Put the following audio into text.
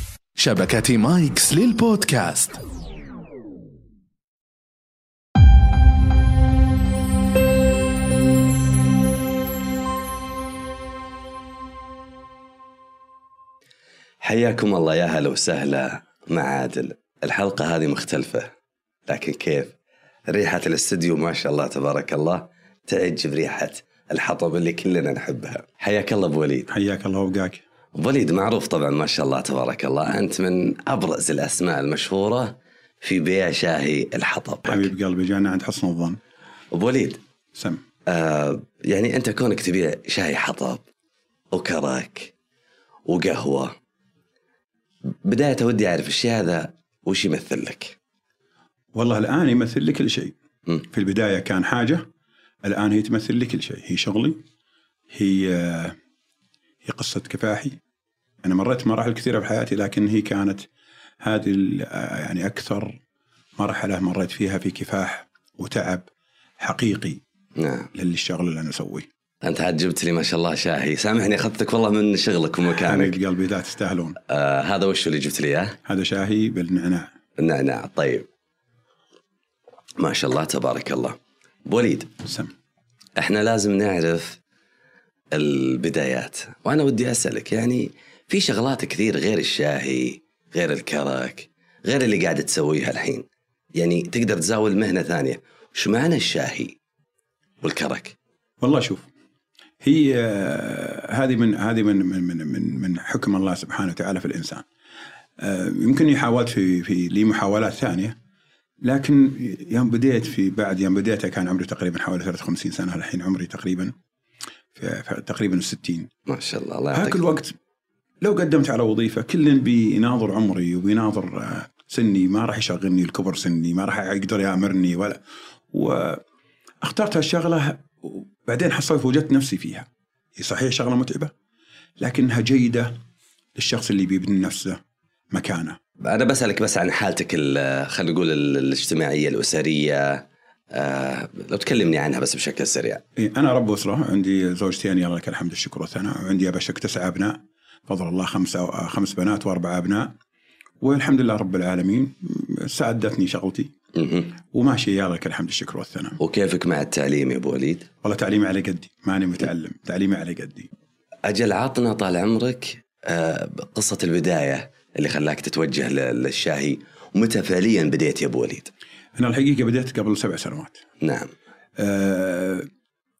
شبكة مايكس للبودكاست حياكم الله يا هلا وسهلا مع عادل الحلقة هذه مختلفة لكن كيف ريحة الاستديو ما شاء الله تبارك الله تعج بريحة الحطب اللي كلنا نحبها حياك الله ابو وليد حياك الله وبقاك أبو وليد معروف طبعا ما شاء الله تبارك الله أنت من أبرز الأسماء المشهورة في بيع شاهي الحطب حبيب قلبي جانا عند حسن الظن أبو وليد سم آه يعني أنت كونك تبيع شاي حطب وكراك وقهوة بداية ودي أعرف الشيء هذا وش يمثل لك والله الان يمثل لي كل شيء مم. في البدايه كان حاجه الان هي تمثل لي كل شيء هي شغلي هي آه، هي قصه كفاحي انا مريت مراحل كثيره في حياتي لكن هي كانت هذه ال- آه، يعني اكثر مرحله مريت فيها في كفاح وتعب حقيقي نعم للشغل اللي انا اسويه أنت عاد جبت لي ما شاء الله شاهي سامحني أخذتك والله من شغلك ومكانك حبيب قلبي لا تستاهلون آه هذا وش اللي جبت لي إياه هذا شاهي بالنعناع النعناع طيب ما شاء الله تبارك الله أبو وليد سم احنا لازم نعرف البدايات وانا ودي اسالك يعني في شغلات كثير غير الشاهي غير الكرك غير اللي قاعد تسويها الحين يعني تقدر تزاول مهنه ثانيه وش معنى الشاهي والكرك والله شوف هي آه، هذه من هذه من من من من, من حكم الله سبحانه وتعالى في الانسان. آه، يمكن حاولت في في لي محاولات ثانيه لكن يوم بديت في بعد يوم بديتها كان عمري تقريبا حوالي 53 سنه الحين عمري تقريبا في في تقريبا 60 ما شاء الله الله هاك يعطيك الوقت لو قدمت على وظيفه كل بيناظر عمري وبيناظر آه، سني ما راح يشغلني الكبر سني ما راح يقدر يامرني ولا واخترت هالشغله وبعدين حصلت وجدت نفسي فيها هي صحيح شغله متعبه لكنها جيده للشخص اللي بيبني نفسه مكانه انا بسالك بس عن حالتك ال- خلينا نقول ال- الاجتماعيه الاسريه آه لو تكلمني عنها بس بشكل سريع إيه، انا رب اسره عندي زوجتين يلا لك الحمد الشكر والثناء وعندي ابشك تسع ابناء فضل الله خمسه آه، خمس بنات واربع ابناء والحمد لله رب العالمين م- ساعدتني شغلتي مهم. وماشي يا لك الحمد الشكر والثناء وكيفك مع التعليم يا ابو وليد والله تعليمي على قدي ماني متعلم تعليمي على قدي اجل عطنا طال عمرك آه، قصه البدايه اللي خلاك تتوجه ل- للشاهي ومتى فعليا بديت يا ابو وليد؟ انا الحقيقه بديت قبل سبع سنوات نعم أه،